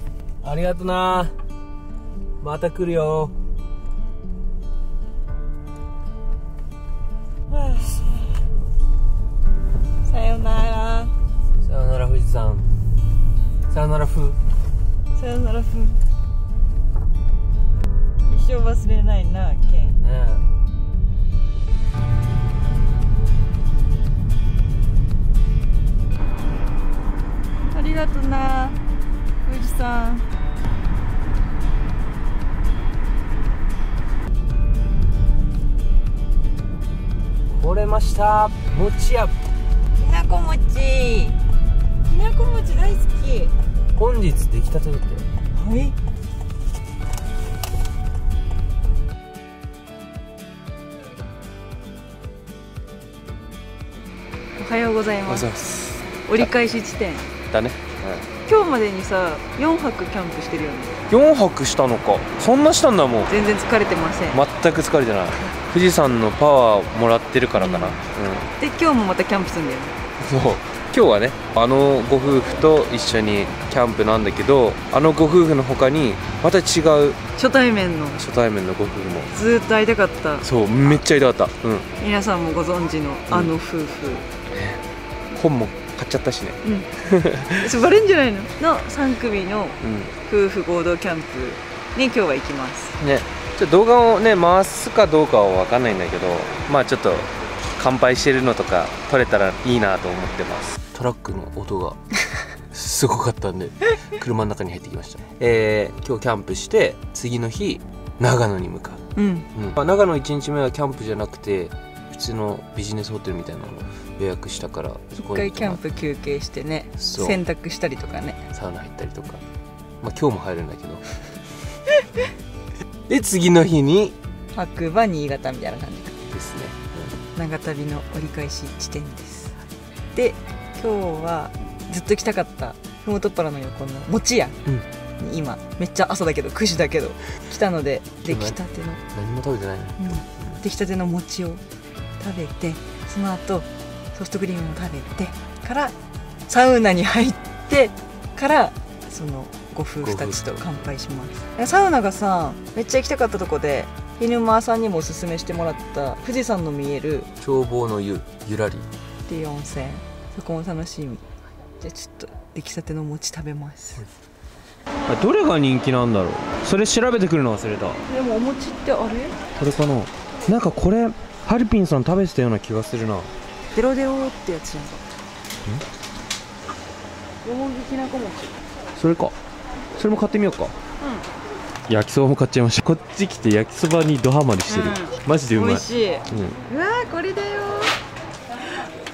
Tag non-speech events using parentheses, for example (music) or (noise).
ありがとな。また来るよ。(sighs) さよなら。さよなら富士山さよなら風さよならふ一生忘れないなケン。ねありがとな富士山来れました。餅屋。きなこ餅。きなこ餅大好き。本日出来たてだって。はい。おはようございます。ます。折り返し地点だね、今日までにさ4泊キャンプしてるよね。4泊したのか。そんなしたんだもん全然疲れてません。全く疲れてない。富士山のパワーもらってるからかな、うん。で今日もまたキャンプするんだよね。そう。今日はねあのご夫婦と一緒にキャンプなんだけどあのご夫婦の他にまた違う初対面の。初対面のご夫婦も。ずーっと会いたかった。そうめっちゃ痛かった。うん。皆さんもご存知のあの夫婦。本も買っちゃったしね。うん、(laughs) それバレんじゃないの？の3組のう夫婦合同キャンプに今日は行きます。んね。ちょっと動画をね回すかどうかは分かんないんだけどまあちょっと乾杯してるのとか撮れたらいいなと思ってます。トラックの音が (laughs) すごかったんで車の中に入ってきました。えー、今日キャンプして次の日長野に向かう。うん。うん。まあ、長野1日目はキャンプじゃなくて普通のビジネスホテルみたいなのを予約したからそ一回キャンプ休憩してね洗濯したりとかね。サウナ入ったりとか。まあ今日も入るんだけど。(laughs) で次の日に白馬新潟みたいな感じか。ですね、長旅の折り返し地点です。で今日はずっと来たかったふもとっぱらの横の餅屋うん。に今めっちゃ朝だけど9時だけど来たので出来たての、何も食べてないの？うん、出来たての餅を食べてその後ソフトクリームも食べてからサウナに入ってからそのご夫婦たちと乾杯します。サウナがさめっちゃ行きたかったとこで犬沼さんにもおすすめしてもらった富士山の見える眺望の湯ゆらり。っていう温泉。そこも楽しみ。じゃあちょっと出来たての餅食べます。どれが人気なんだろう？それ調べてくるの忘れた。でもお餅ってあれ？これかな？なんかこれハルピンさん食べてたような気がするなデロデロってやつじゃんか。よもぎきなこ餅。それか。それも買ってみようか。焼きそばも買っちゃいました。こっち来て焼きそばにドハマりしてる、うん。マジでうまい。美味しい。うん。うわーこれだよ。